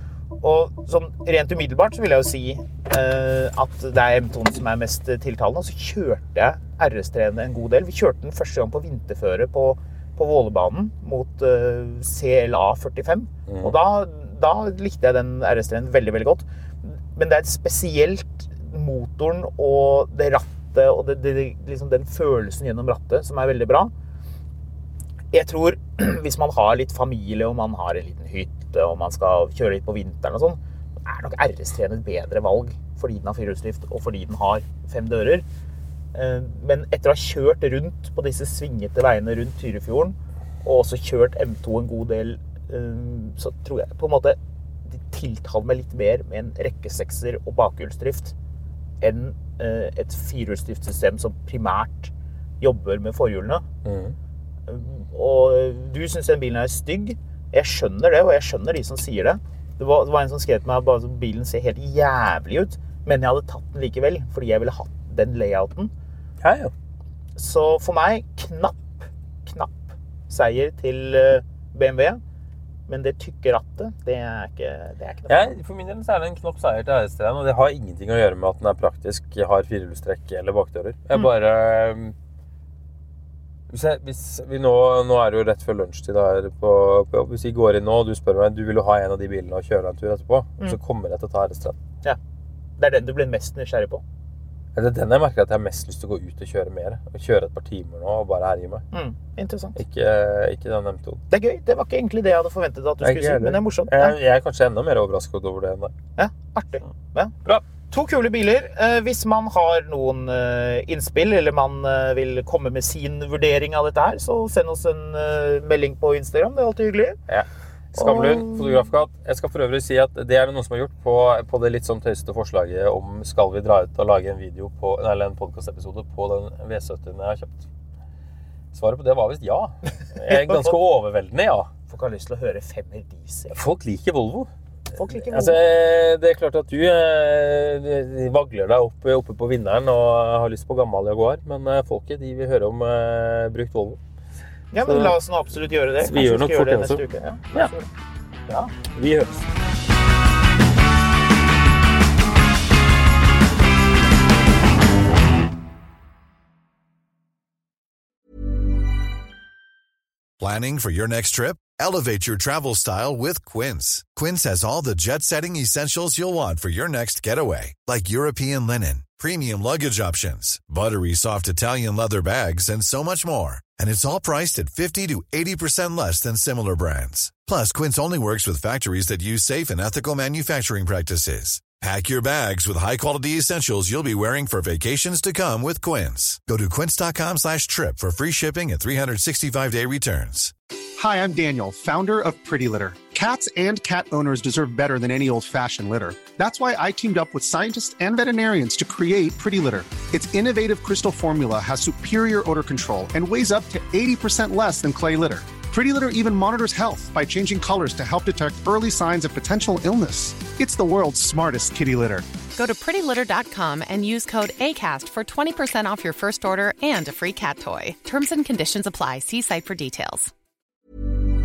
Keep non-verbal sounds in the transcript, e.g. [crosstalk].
Og sånn rent umiddelbart så vil jeg jo si eh, at det er M2 som er mest tiltalende. Og så kjørte jeg RS-trenet en god del. Vi kjørte den første gang på vinterføre på, på Vålebanen mot eh, CLA 45. Og da, da likte jeg den RS-trenen veldig, veldig godt. Men det er spesielt motoren og det rattet og det, det, liksom den følelsen gjennom rattet som er veldig bra. Jeg tror [clears throat] hvis man har litt familie og man har en liten hytte og man skal kjøre litt på vinteren og sånn, er nok RS-trenet et bedre valg fordi den har firehjulsdrift og fordi den har fem dører. Eh, Men etter å ha kjørt rundt på disse svingete veiene rundt Tyrifjorden, og også kjørt M2 en god del, eh, så tror jeg på en måte de tiltaler meg litt mer med en rekkesekser og bakhjulsdrift enn eh, et firehjulsdriftsystem som primært jobber med forhjulene. Og du syns den bilen er stygg. Jeg skjønner det, og jeg skjønner de som sier det. Det var, det var en som skrev til meg bare at bilen ser helt jævlig ut, men jeg hadde tatt den likevel fordi jeg ville hatt den layouten. Ja, ja. Så for meg knapp, knapp seier til eh, BMW. Men det tykke rattet, det er ikke, det er ikke noe. Jeg, for min del så er det en knapp seier til RS-treeren, og det har ingenting å gjøre med at den er praktisk, har firehjulstrekk eller bakdører. Jeg bare um, hvis, jeg, hvis vi nå, nå er det jo rett før lunsjtid her på, på jobb. Hvis vi går inn nå og du spør meg du vil jo ha en av de bilene og kjøre deg en tur etterpå, så kommer jeg til å ta RS-treeren. Ja. Det er den du blir mest nysgjerrig på. Det er den jeg merker at jeg har mest lyst til å gå ut og kjøre mer. Og kjøre et par timer nå og bare herje med. Mm, interessant. Ikke, ikke den M2. Det er gøy. Det var ikke egentlig det jeg hadde forventet at du skulle si, men det er morsomt. Jeg, jeg er kanskje enda mer overrasket over det enn deg. Ja, artig. Ja. Bra. To kule biler. Eh, Hvis man har noen eh, innspill, eller man eh, vil komme med sin vurdering av dette her, så send oss en eh, melding på Instagram. Det er alltid hyggelig. Ja. Skamlund, fotografkatt. Jeg skal for øvrig si at det er det noen som har gjort på, på det litt sånn tøysete forslaget om skal vi dra ut og lage en video på, eller en podcastepisode på den V70-en jeg har kjøpt. Svaret på det var visst ja. Eh, [laughs] Ganske overveldende ja. Folk har lyst til å høre femmer diesel. Folk liker Volvo. Folk liker Altså, noe. eh, det er klart at du eh, vagler deg opp, oppe på vinneren og har lyst på gammel Jaguar, men eh, folket de vil høre om eh, brukt Volvo. Ja, men la oss nå absolutt gjøre det. Så vi gjør nok Kanskje skal fort gjøre det neste uke. Ja. Ja. Ja. Vi høres. Planning for your next trip? Elevate your travel style with Quince. Quince has all the jet setting essentials you'll want for your next getaway, like European linen, premium luggage options, buttery soft Italian leather bags, and so much more. And it's all priced at 50 to 80% less than similar brands. Plus, Quince only works with factories that use safe and ethical manufacturing practices. Pack your bags with high-quality essentials you'll be wearing for vacations to come with Quince. Go to quince.com slash trip for free shipping and 365-day returns. Hi, I'm Daniel, founder of Pretty Litter. Cats and cat owners deserve better than any old fashioned litter. That's why I teamed up with scientists and veterinarians to create Pretty Litter. Its innovative crystal formula has superior odor control and weighs up to 80% less than clay litter. Pretty Litter even monitors health by changing colors to help detect early signs of potential illness. It's the world's smartest kitty litter. Go to prettylitter.com and use code ACAST for 20% off your first order and a free cat toy. Terms and conditions apply. See site for details.